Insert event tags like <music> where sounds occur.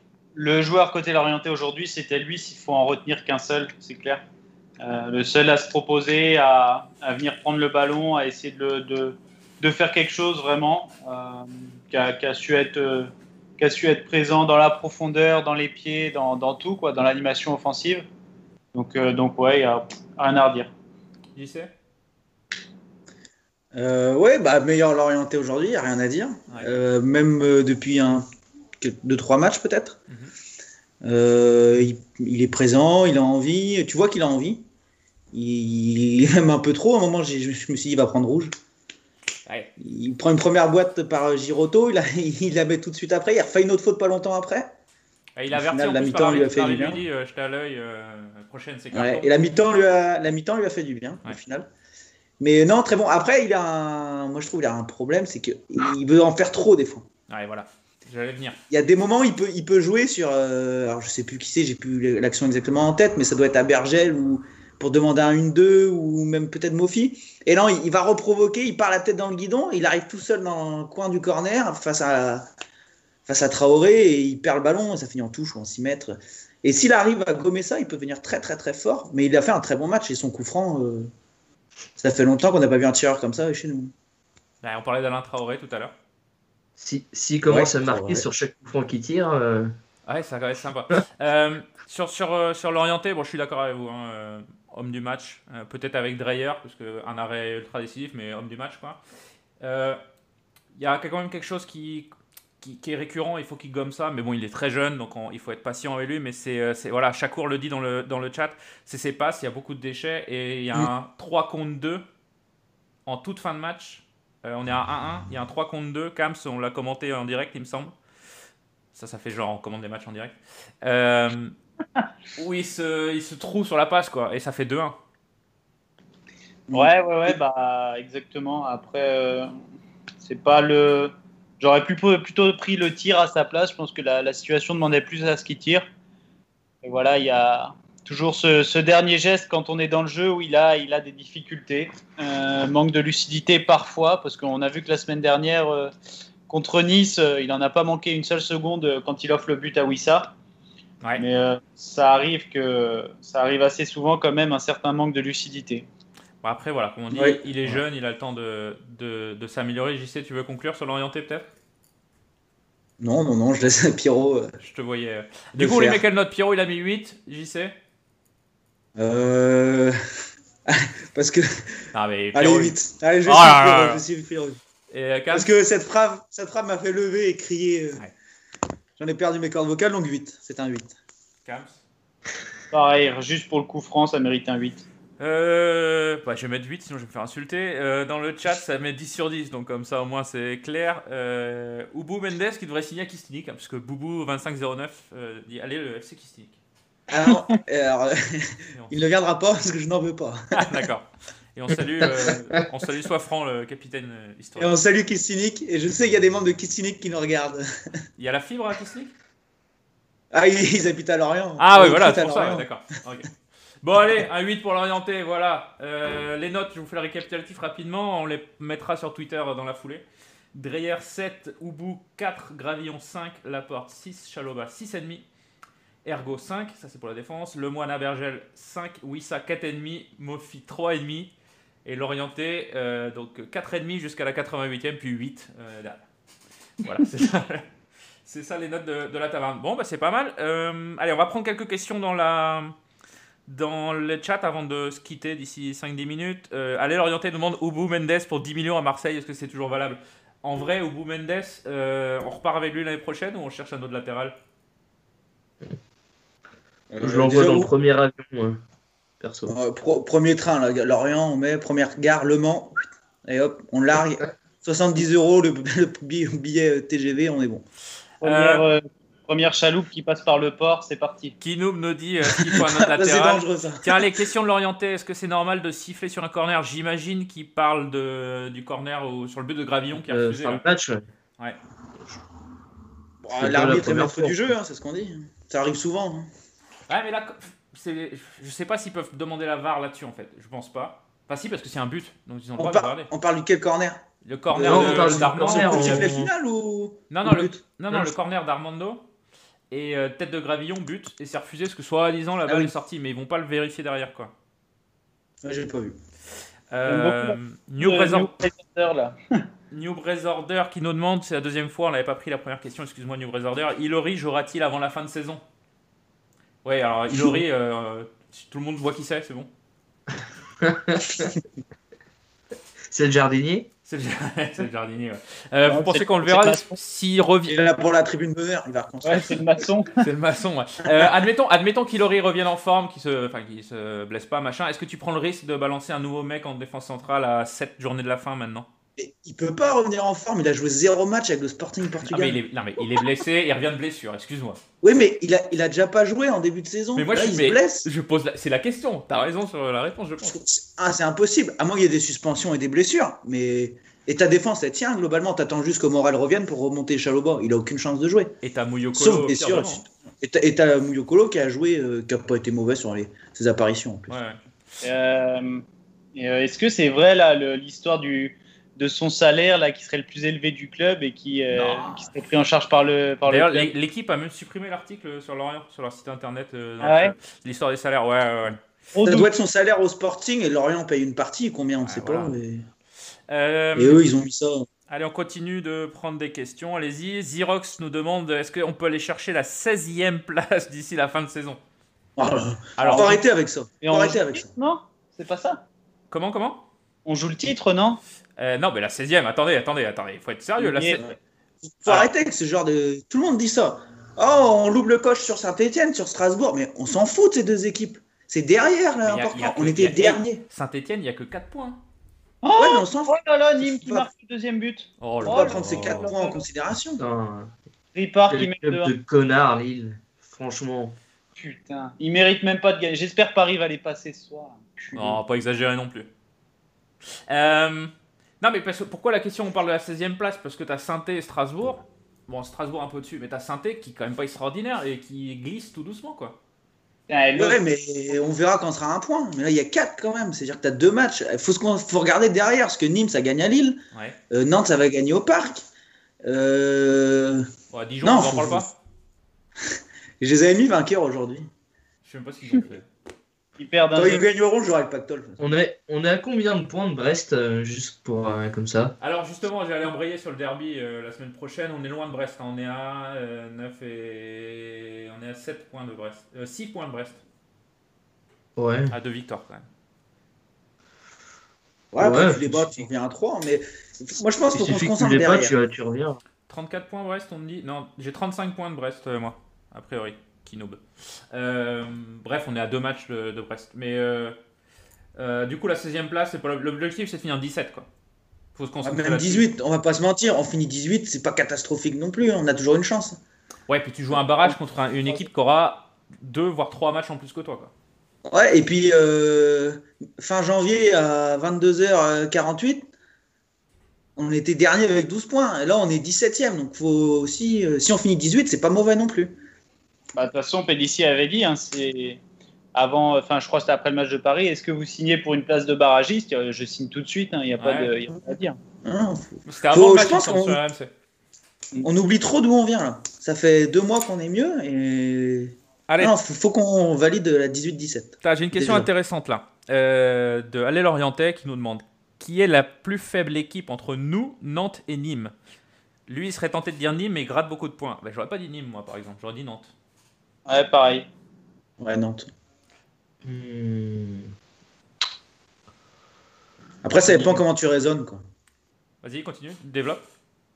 le joueur côté l'orienté aujourd'hui, c'était lui, s'il faut en retenir qu'un seul, c'est clair. le seul à se proposer, à, à, venir prendre le ballon, à essayer de, de, de faire quelque chose vraiment, qui a, su être, qui a su être présent dans la profondeur, dans les pieds, dans, dans tout, quoi, dans l'animation offensive. Donc, euh, donc ouais, il n'y a rien à redire. Sais euh, ouais, bah, meilleur l'orienté aujourd'hui, il n'y a rien à dire. Euh, même euh, depuis un, deux, trois matchs peut-être. Mhm. il, est présent, il a envie. Tu vois qu'il a envie. Il, aime un peu trop. À un moment, je, me suis dit, il va prendre rouge. Il prend une première boîte par Giroto, il, <laughs> il, la met tout de suite après. Il a refait une autre faute pas longtemps après. il a averti la mi-temps lui a fait du bien. Dit, à l'œil, prochaine, c'est Et la mi-temps lui, a, la mi-temps lui a fait du bien, au final. Mais non, très bon. Après, il a un, moi je trouve qu'il a un problème, c'est qu'il veut en faire trop des fois. Ouais, voilà. J'allais venir. Il y a des moments, il peut, il peut jouer sur. Euh, alors je sais plus qui c'est, j'ai plus l'action exactement en tête, mais ça doit être à Bergel ou pour demander un 1-2 ou même peut-être Mofi. Et non, il, va reprovoquer, il part la tête dans le guidon, il arrive tout seul dans le coin du corner face à, face à Traoré et il perd le ballon et ça finit en touche ou en 6 mètres. Et s'il arrive à gommer ça, il peut venir très très très fort. Mais il a fait un très bon match et son coup franc, euh, ça fait longtemps qu'on n'a pas vu un tireur comme ça chez nous. on parlait d'Alain Traoré tout à l'heure. S'il si, commence à marquer sur chaque coup franc qu'il tire. Euh, ouais, ça va être sympa. <laughs> Euh, sur sur, sur l'orienté, bon, je suis d'accord avec vous. Hein, homme du match, peut-être avec Dreyer, parce qu'un arrêt ultra décisif, mais homme du match. quoi. Il y a quand même quelque chose qui, qui, est récurrent, il faut qu'il gomme ça, mais bon, il est très jeune, donc il faut être patient avec lui, mais c'est, euh, voilà, Chakour le dit dans le, dans le chat, c'est ses passes, il y a beaucoup de déchets, et il y a un 3 contre 2 en toute fin de match, euh, on est à 1-1, il y a un 3 contre 2, Kams, on l'a commenté en direct, il me semble, ça, ça fait genre, on commande des matchs en direct, euh, où il se, il se trouve sur la passe, quoi, et ça fait 2-1. Ouais, ouais, ouais, bah, exactement, après, c'est pas le J'aurais plutôt pris le tir à sa place. Je pense que la, situation demandait plus à ce qu'il tire. Et voilà, il y a toujours ce, dernier geste quand on est dans le jeu où il a, il a des difficultés. Euh, manque de lucidité parfois, parce qu'on a vu que la semaine dernière, euh, contre Nice, euh, il n'en a pas manqué une seule seconde quand il offre le but à Wissa. Mais ça, arrive que, ça arrive assez souvent quand même un certain manque de lucidité. après, voilà, comme on dit, il est jeune, il a le temps de, de, de s'améliorer. JC, tu veux conclure sur l'orienté peut-être? Non, non, non, je laisse <laughs> Pierrot. Euh, je te voyais. Du coup, les mecs, quelle note Pierrot, il a mis 8, JC Euh. <laughs> Parce que. Ah, mais Allez, 8. Allez, je oh suis Pierrot. Euh, Parce que cette phrase, cette phrase m'a fait lever et crier. Euh, j'en ai perdu mes cordes vocales, donc 8. C'est un 8. Kams Pareil, juste pour le coup franc, ça mérite un 8. Euh, bah, je vais mettre 8, sinon je vais me faire insulter. Euh, dans le chat, ça met 10 sur 10, donc comme ça au moins c'est clair. Euh, Ubu Mendes qui devrait signer à Kistinik, hein, parce que Boubou 2509 euh, dit allez le FC Kistinik. Alors, alors <laughs> il ne viendra pas parce que je n'en veux pas. Ah, d'accord. Et on salue, on salue Soifran, le capitaine historique. Et on salue Kistinik, et je sais qu'il y a des membres de Kistinik qui nous regardent. Il y a la fibre à Kistinik Ah, ils, habitent à Lorient. Ah oui, voilà, c'est pour ça, d'accord. Bon, allez, un 8 pour l'orienter, voilà. Euh, les notes, je vous fais le récapitulatif rapidement, on les mettra sur Twitter dans la foulée. Dreyer 7, Ubu 4, Gravillon 5, Laporte 6, Chaloba 6,5, Ergo 5, ça c'est pour la défense, Lemoine Bergel 5, Wissa 4,5, Mofi 3,5, Et l'orienté, euh, donc 4,5 jusqu'à la 88e, puis 8. voilà, <laughs> c'est ça. Les notes de, la taverne. Bon, bah, c'est pas mal. allez, on va prendre quelques questions dans, la, dans le chat avant de se quitter d'ici 5-10 minutes. allez, l'orienté demande Ubu Mendes pour 10 millions à Marseille. Est-ce que c'est toujours valable? En vrai, Ubu Mendes, on repart avec lui l'année prochaine ou on cherche un autre latéral? Je l'envoie dans le premier avion. Euh, premier train, là, Lorient, on met première gare, Le Mans, et hop, on largue. <laughs> 70 euros le, billet euh, TGV, on est bon. Euh, première, chaloupe qui passe par le port, c'est parti. Kinoub nous dit qu'il faut un autre <laughs> latéral. Tiens, les questions de l'orienté, est-ce que c'est normal de siffler sur un corner? J'imagine qu'il parle de, du corner ou, sur le but de Gravillon qui a refusé. le match, ouais. L'arbitre est maître du jeu, hein, c'est ce qu'on dit. Ça arrive souvent. Hein. Ouais, mais là, je sais pas s'ils peuvent demander la VAR là-dessus en fait. Je pense pas. Pas si parce que c'est un but, donc ils ont on, par... on parle du quel corner? Le corner d'Armando. Le final ou Non non le, non, non, le corner d'Armando et euh, tête de Gravillon but et c'est refusé parce que soi-disant la ah balle est sortie mais ils vont pas le vérifier derrière quoi. Ouais, j'ai pas vu. Euh, New là. <laughs> New Order qui nous demande, c'est la deuxième fois, on n'avait pas pris la première question, excuse-moi New Order. Ilori jouera-t-il avant la fin de saison? Ouais, alors <laughs> Ilori, euh, tout le monde voit qui c'est, c'est bon. <laughs> c'est le jardinier C'est le, <laughs> jardinier, ouais. Euh, vous pensez qu'on le verra s'il revient Il est là pour la tribune d'honneur, il va reconstruire. Ouais, c'est le maçon. c'est le maçon, ouais. Euh, admettons, admettons qu'Ilori revienne en forme, qu'il se, enfin, qu'il se blesse pas, machin. Est-ce que tu prends le risque de balancer un nouveau mec en défense centrale à 7 journées de la fin maintenant? Il peut pas revenir en forme. Il a joué zéro match avec le Sporting Portugal. mais il est, non, mais il est blessé, il revient de blessure, excuse-moi. Oui, mais il a, il a déjà pas joué en début de saison. Mais moi, je, il se blesse. Je pose c'est la question. T'as raison sur la réponse, je pense. Ah, c'est impossible. À moins qu'il y ait des suspensions et des blessures. Mais. Et ta défense, elle tient globalement. T'attends juste que Morel revienne pour remonter Chaloba. Il a aucune chance de jouer. Et t'as Mouyokolo. Sauf blessure. Et t'as Mouyokolo qui a joué, euh, qui a pas été mauvais sur les, ses apparitions en plus. Ouais. Euh, euh, est-ce que c'est vrai là l'histoire du de son salaire là qui serait le plus élevé du club et qui, euh, qui serait pris en charge par le par D'ailleurs, l'équipe a même supprimé l'article sur Lorient, sur leur site internet, euh, ah l'histoire des salaires. Ouais, ouais, ouais. Ça doit être son salaire au Sporting et Lorient paye une partie. Combien on ne sait pas. Euh, et eux, ils ont mis ça. Allez, on continue de prendre des questions. Allez-y. Xerox nous demande est-ce qu'on peut aller chercher la 16e place d'ici la fin de saison? Ah, Alors, on va arrêter avec ça. on va arrêter avec ça. Non, c'est pas ça? Comment, comment? On joue le titre, non? Euh, non, mais la 16e, attendez, attendez, attendez, il faut être sérieux. La Il faut arrêter avec ce genre de. Tout le monde dit ça. Oh, on loupe le coche sur Saint-Etienne, sur Strasbourg, mais on s'en fout de ces deux équipes. C'est derrière, là, important. on était dernier. Saint-Etienne, il n'y a que 4 points. Oh, ouais, mais on s'en fout. Oh là là, Nîmes qui marque le deuxième but. Oh, on va prendre ces 4 points en considération. Ripard qui met de connard, Lille. Franchement. Putain, il mérite même pas de gagner. J'espère Paris va les passer ce soir. Non, pas exagérer non plus. Euh, non, mais pourquoi la question on parle de la 16 e place? Parce que tu as Sainté et Strasbourg. Bon, Strasbourg un peu dessus, mais tu as Sainté qui est quand même pas extraordinaire et qui glisse tout doucement, quoi. Ouais, mais on verra quand on sera un point. Mais là, il y a 4 quand même. C'est-à-dire que tu as deux matchs. Il faut, faut, regarder derrière. Parce que Nîmes, ça gagne à Lille. Euh, Nantes, ça va gagner au Parc. Euh... Dijon, non, on parle pas. <laughs> Je les avais mis vainqueurs aujourd'hui. Je sais même pas ce qu'ils ont fait. Ils perdent un ils gagneront, j'aurai le pactole. On est, on est à combien de points de Brest, euh, juste pour euh, comme ça? Alors justement, j'allais embrayer sur le derby euh, la semaine prochaine. On est loin de Brest. Hein. On est à 9 et on est à 7 points de Brest. 6 points de Brest. Ouais. À 2 victoires quand même. Ouais, après, tu les bats, tu reviens à 3. Mais moi, je pense qu'on se concentre derrière. tu, tu reviens. 34 points Brest, on me dit. Non, j'ai 35 points de Brest, moi, a priori. Euh, bref, on est à deux matchs de, Brest. Mais euh, euh, du coup, la 16e place, c'est pas l'objectif, c'est de finir 17. Quoi. Faut se concentrer même 18, on va pas se mentir, on finit 18, c'est pas catastrophique non plus, on a toujours une chance. Ouais, puis tu joues un barrage contre une équipe qui aura deux voire trois matchs en plus que toi. Quoi. Ouais, et puis fin janvier à 22h48, on était dernier avec 12 points. Et là, on est 17ème. Donc, faut aussi, si on finit 18, c'est pas mauvais non plus. Bah, de toute façon, Pellissier avait dit, hein, c'est avant, enfin, je crois que c'était après le match de Paris. Est-ce que vous signez pour une place de barragiste? Je signe tout de suite. Il hein, n'y a, pas de, y a pas à dire. C'était avant le match, on, oublie trop d'où on vient là. Ça fait deux mois qu'on est mieux et. Allez. faut, qu'on valide la 18-17. J'ai une question intéressante là. euh, de Allez Lorientais qui nous demande qui est la plus faible équipe entre nous, Nantes et Nîmes? Lui, il serait tenté de dire Nîmes, mais il gratte beaucoup de points. Ben, j'aurais pas dit Nîmes, moi, par exemple. J'aurais dit Nantes. Ouais, pareil. Ouais, Nantes. Hmm. Après, ça dépend comment tu raisonnes. Quoi. Vas-y, continue, développe.